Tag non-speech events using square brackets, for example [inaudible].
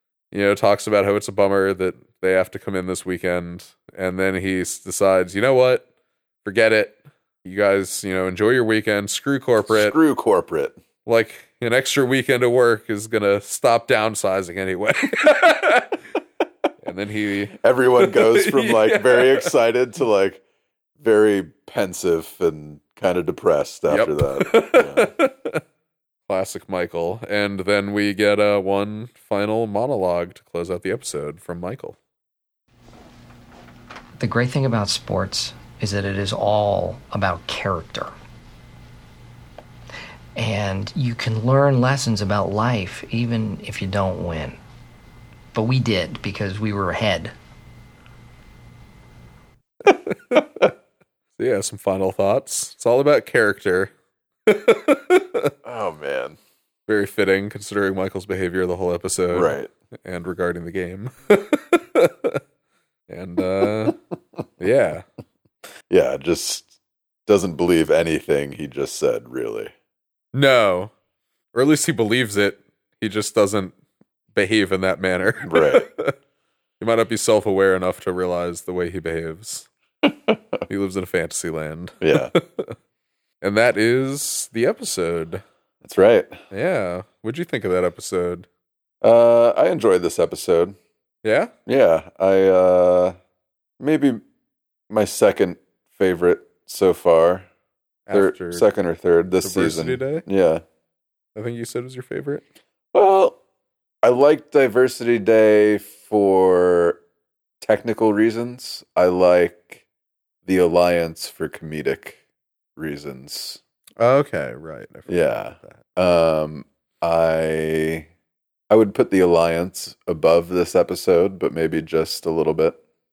you know, talks about how it's a bummer that they have to come in this weekend. And then he s- decides, you know what? Forget it. You guys, you know, enjoy your weekend. Screw corporate. Screw corporate. Like an extra weekend of work is going to stop downsizing anyway. [laughs] and then he Everyone [laughs] goes from like Yeah. very excited to like very pensive and kind of depressed after that. Classic Michael. And then we get uh, one final monologue to close out the episode from Michael. The great thing about sports is that it is all about character. And you can learn lessons about life even if you don't win. But we did because we were ahead. So, yeah, some final thoughts. It's all about character. [laughs] Oh man. Very fitting considering Michael's behavior the whole episode. Right. And regarding the game. [laughs] and uh yeah. Yeah, just doesn't believe anything he just said, really. No. Or at least he believes it. He just doesn't behave in that manner. [laughs] Right. he might not be self aware enough to realize the way [laughs] he behaves. he lives in a fantasy land. Yeah. and that is the episode. That's right. Yeah. What'd you think of that episode? Uh, I enjoyed this episode. Yeah? Yeah, I uh maybe my second favorite so far. Thir- After second or third this Diversity season. Day? Yeah. I think you said it was your favorite. Well, I like Diversity Day for technical reasons. I like the Alliance for comedic reasons. Okay, right. I forgot Yeah. Um I I would put the Alliance above this episode, but maybe just a little bit.